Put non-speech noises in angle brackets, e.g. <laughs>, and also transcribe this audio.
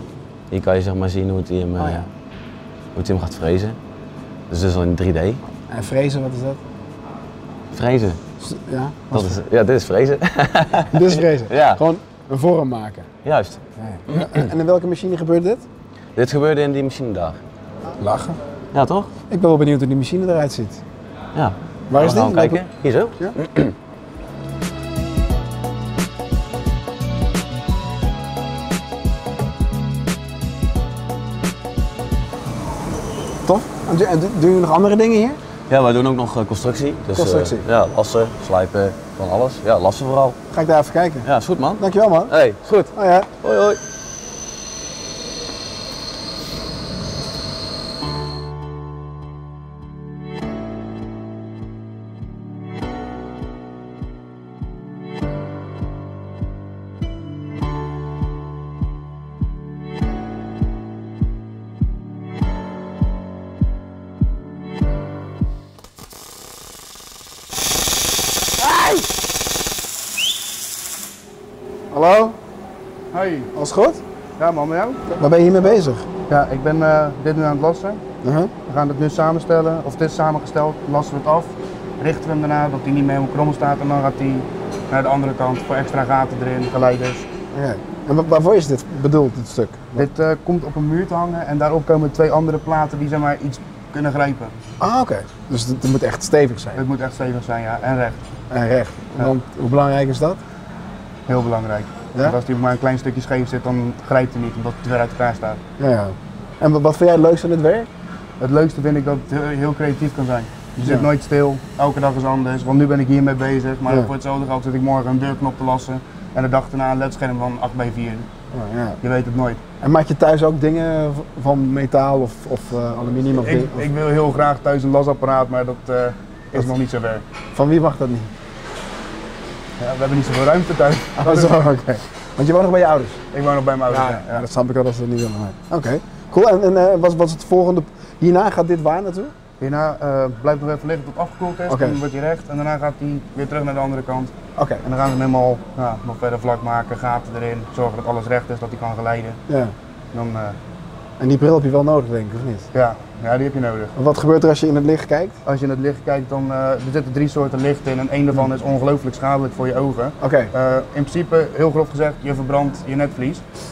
Hier kan je zeg maar zien hoe het hij hem, eh, Oh ja. hoe het hem gaat frezen. Dus dit is al in 3D. En frezen, wat is dat? Frezen. Ja, Dat is, ja, dit is frezen. <laughs> dit is vrezen. Ja. Gewoon een vorm maken. Juist. En in welke machine gebeurt dit? Dit gebeurde in die machine daar. Lachen. Ja, toch? Ik ben wel benieuwd hoe die machine eruit ziet. Ja. Waar is We gaan die? kijken. Hier zo. Ja. <clears throat> Tof. En do- en do- doen jullie nog andere dingen hier? Ja, wij doen ook nog eh, constructie. Dus, eh, Constructie. ja, lassen, slijpen, van alles. Ja, lassen vooral. Ga ik daar even kijken. Ja, is goed man. Dankjewel man. Hey, is goed. Oh ja. Hoi hoi. Hallo, Hoi. alles goed? Ja man, met jou? Waar ben je hiermee bezig? Ja, ik ben eh, dit nu aan het lassen. Uh-huh. We gaan het nu samenstellen, of dit is samengesteld, lassen we het af. Richten we hem daarna, dat hij niet meer helemaal krom staat en dan gaat hij naar de andere kant voor extra gaten erin, geleiders. Oké. En wa- waarvoor is dit bedoeld, dit stuk? Dit eh, komt op een muur te hangen en daarop komen twee andere platen die zeg maar iets kunnen grijpen. Ah, oké. Dus het, het moet echt stevig zijn. Het moet echt stevig zijn, ja, en recht. En recht. Ja. Want hoe belangrijk is dat? Heel belangrijk. Ja? Want als hij maar een klein stukje scheef zit, dan grijpt hij niet, omdat het weer uit elkaar staat. Ja, ja. En wa- wat vind jij het leukste aan het werk? Het leukste vind ik dat het heel, creatief kan zijn. Je zit nooit stil, elke dag is anders. Want nu ben ik hiermee bezig, maar voor hetzelfde geld zit ik morgen een deurknop te lassen. En de dag daarna een ledscherm van 8 bij 4 Oh, ja. Je weet het nooit. En maak je thuis ook dingen van metaal of, of eh, aluminium? Of Ik, of- ik wil heel graag thuis een lasapparaat, maar dat eh, is Dat- nog niet zo ver. Van wie mag dat niet? Ja, we hebben niet zoveel ruimte thuis. <laughs> Oh, zo, oké. Want je woont nog bij je ouders? Ik woon nog bij mijn ouders. Ja, dat snap ik wel dat ze dat niet willen. Oké, cool. En, en eh, wat was het volgende? Hierna gaat dit waar naartoe? Hierna eh, blijft nog even liggen tot het afgekoeld is, Oké. dan wordt hij recht en daarna gaat hij weer terug naar de andere kant. Oké, En dan gaan we hem helemaal ja, nog verder vlak maken, gaten erin, zorgen dat alles recht is, dat hij kan geleiden. ja. Dan, eh, En die bril heb je wel nodig, denk ik, of niet? ja, ja, die heb je nodig. Wat gebeurt er als je in het licht kijkt? Als je in het licht kijkt, dan uh, er zitten drie soorten licht in en één daarvan is ongelooflijk schadelijk voor je ogen. Oké, Uh, in principe, heel grof gezegd, je verbrandt je netvlies.